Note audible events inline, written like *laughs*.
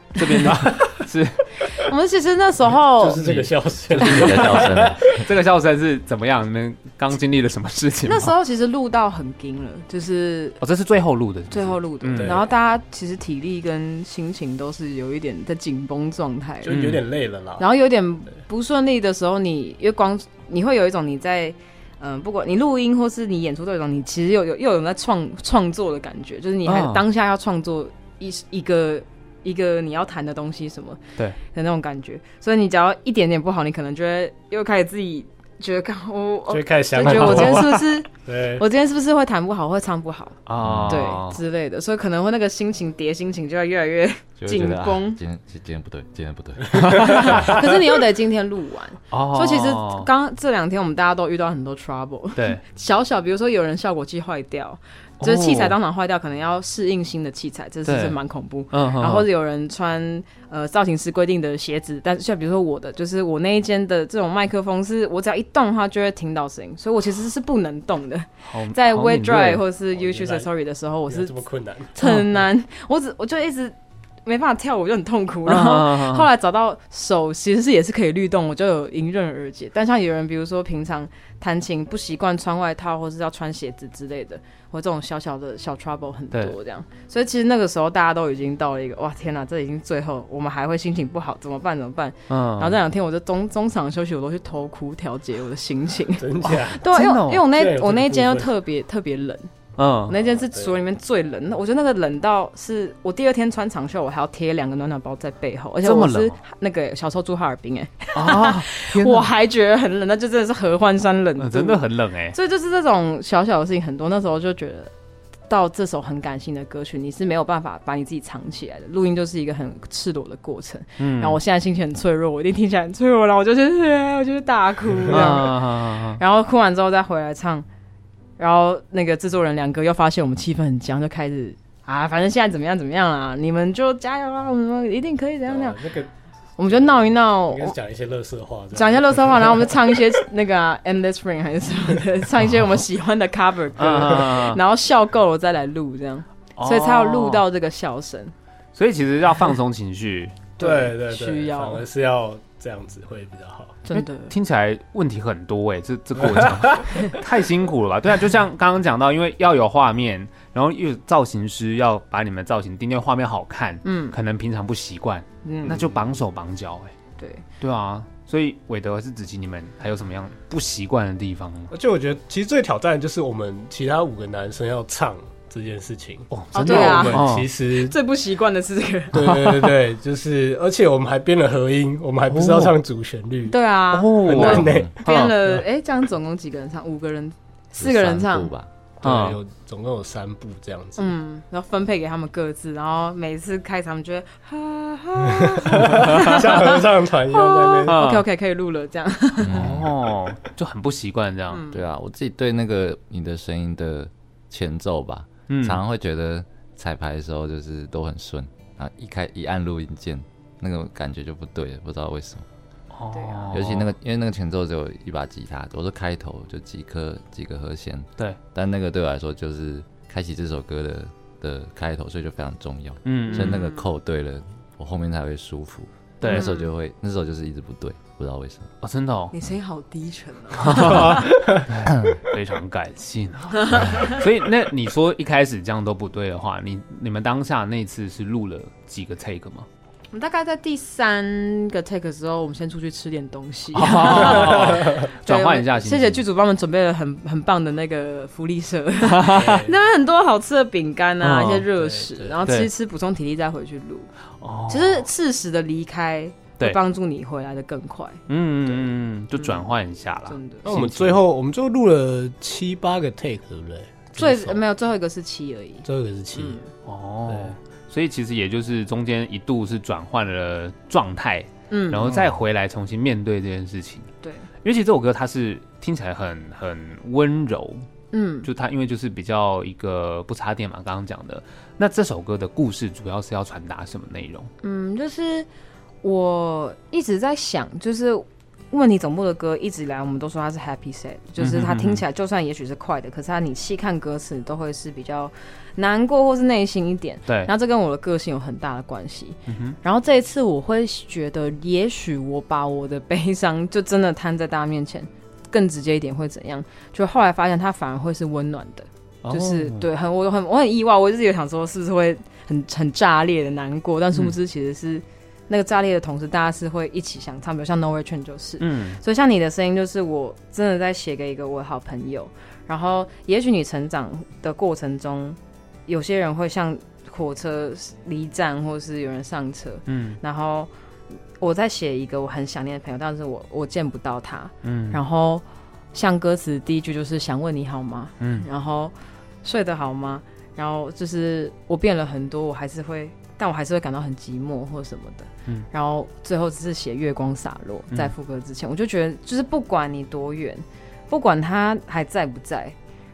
这边呢是 *laughs* 我们其实那时候就是这个笑声。嗯比较叫 *laughs* 声啊，这个笑声是怎么样？你们刚经历了什么事情吗？那时候其实录到很惊了，就是哦，这是最后录的是不是最后录的，嗯对然后大家其实体力跟心情都是有一点在紧绷状态， *laughs* 就有点累了啦。然后有点不顺利的时候，你因为光你会有一种你在嗯、呃不管你录音或是你演出都有一种你其实有有又有人在创创作的感觉，就是你还嗯当下要创作一一个。一个你要谈的东西什么对的那种感觉，所以你只要一点点不好，你可能就会又开始自己觉得，我我就会开始就想觉得我今天是不是 *laughs* 对，我今天是不是会弹不好，会唱不好，啊，嗯对、之类的，所以可能会那个心情叠心情就会越来越，就会觉得紧啊绷 *laughs* 今天今天不对，今天不对，可是你又得今天录完，哦，所以其实刚这两天我们大家都遇到很多 trouble， *laughs* 对，小小比如说有人效果器坏掉，就是器材当场坏掉，可能要适应新的器材，这是对是蛮恐怖。嗯，然后或嗯者有人穿呃造型师规定的鞋子，但是像比如说我的，就是我那一间的这种麦克风，是我只要一动它就会听到声音，所以我其实是不能动的。好在好 w e 敏 d Drive 锐或是哦 YouTube 原来 Story 的时候，我原来是这么困难，很难，我只我就一直没办法跳舞，我就很痛苦。嗯然后嗯嗯嗯后来找到手其实是也是可以律动，我就有迎刃而解。但像有人比如说平常弹琴不习惯穿外套，或是要穿鞋子之类的，我这种小小的小 trouble 很多这样。所以其实那个时候大家都已经到了一个哇天哪，这已经最后，我们还会心情不好，怎么办怎么办？嗯，然后这两天我就中中场休息，我都去偷哭调节我的心情。真假？对，因真为的哦因为我这个有那这个我那一间部又分特别特别冷。我嗯，那件是所有里面最冷的，我觉得那个冷到是我第二天穿长袖，我还要贴两个暖暖包在背后，而且这么我冷是哦那个小时候住哈尔滨、欸，啊，天哪我还觉得很冷，那就真的是合欢山冷、嗯真的，很冷哎，所以就是这种小小的事情很多，那时候就觉得。到这首很感性的歌曲，你是没有办法把你自己藏起来的。录音就是一个很赤裸的过程。嗯然后我现在心情很脆弱，我一定听起来很脆弱，然后我就是、 *laughs* 我就是大哭 *laughs* 这样。啊，然后哭完之后再回来唱，然后那个制作人两哥又发现我们气氛很僵，就开始啊，反正现在怎么样怎么样啦，你们就加油啊，我们一定可以怎样怎样哦，那个我们就闹一闹应，该是讲一些乐色话，讲一下乐色话，然后我们就唱一些那个、啊《Endless *laughs* Spring》还是什么的，唱一些我们喜欢的 cover *laughs* 啊歌，嗯然后笑够了再来录这样，所以才有录，哦到这个笑声。所以其实要放松情绪，对对对，需要反而是要这样子会比较好。真 *laughs* 的，听起来问题很多哎、这这过程 *laughs* 太辛苦了吧？对啊，就像刚刚讲到，因为要有画面，然后又有造型师要把你们的造型定定画面好看，嗯可能平常不习惯，嗯，那就绑手绑脚哎、对，对啊，所以韦德是子琪，你们还有什么样不习惯的地方吗？而且我觉得其实最挑战的就是我们其他五个男生要唱这件事情，哦，哦真对的啊我们其哦实最不习惯的是 *laughs* 这个，对对对对，就是而且我们还编了合音，我们还不是要唱主旋律， *laughs* 对啊，很哦难呢。编啊了哎，这样总共几个人唱？五个人，四个人三唱部。吧，嗯对，有总共有三部这样子。嗯，然后分配给他们各自，然后每次开场就会哈哈像合唱团一样在那边。嗯，OK OK 可以录了这样，哦，就很不习惯这样，嗯，对啊，我自己对那个你的声音的前奏吧，嗯，常常会觉得彩排的时候就是都很顺，然后一开一按录音键，那个感觉就不对了，不知道为什么。对啊哦，尤其那个因为那个前奏只有一把吉他，我是开头就几颗几个和弦，对，但那个对我来说就是开启这首歌的的开头，所以就非常重要。嗯，所以那个扣对了，我后面才会舒服。对那时候就会，那时候就是一直不对，不知道为什么。哦，真的哦， *laughs* 你声音好低沉哦，非常感性啊。 *laughs* 所以，那你说一开始这样都不对的话，你你们当下那次是录了几个 take 吗？我们 *laughs* 大概在第三个 take 的时候，我们先出去吃点东西， *laughs* 对哦转换一下心谢情，谢剧组帮我们准备了很很棒的那个福利社， *laughs* 那边很多好吃的饼干啊，嗯一些热食，对然后对吃一吃补充体力再回去录。哦其实适时的离开对会帮助你回来的更快，嗯嗯嗯，就转换一下啦。哦真的。那我们最后我们就录了七八个 take，对不对？最嗯这首没有最后一个是七而已，最后一个是七，嗯，哦，所以其实也就是中间一度是转换了状态，嗯然后再回来重新面对这件事情。对，因为其实这首歌它是听起来很很温柔，嗯，就它因为就是比较一个不插电嘛，刚刚讲的。那这首歌的故事主要是要传达什么内容？嗯，就是我一直在想，就是问题总部的歌一直以来我们都说它是 happy sad，就是它听起来就算也许是快的，可是它你细看歌词都会是比较难过或是内心一点。对然，后这跟我的个性有很大的关系。然后这一次我会觉得，也许我把我的悲伤就真的摊在大家面前，更直接一点会怎样？就后来发现它反而会是温暖的。就是哦，对，很我很我很意外，我一直有想说是不是会很很炸裂的难过，但殊不嗯知其实是、那个炸裂的同时，大家是会一起想唱，比如像 Nowhere Train 就是，嗯，所以像你的声音，就是我真的在写给一个我的好朋友。然后，也许你成长的过程中，有些人会像火车离站，或是有人上车，嗯，然后我在写一个我很想念的朋友，但是我我见不到他，嗯，然后像歌词第一句就是想问你好吗，嗯，然后睡得好吗，然后就是我变了很多，我还是会，但我还是会感到很寂寞或什么的，嗯，然后最后只是写月光洒落嗯在副歌之前，我就觉得就是不管你多远，不管他还在不在，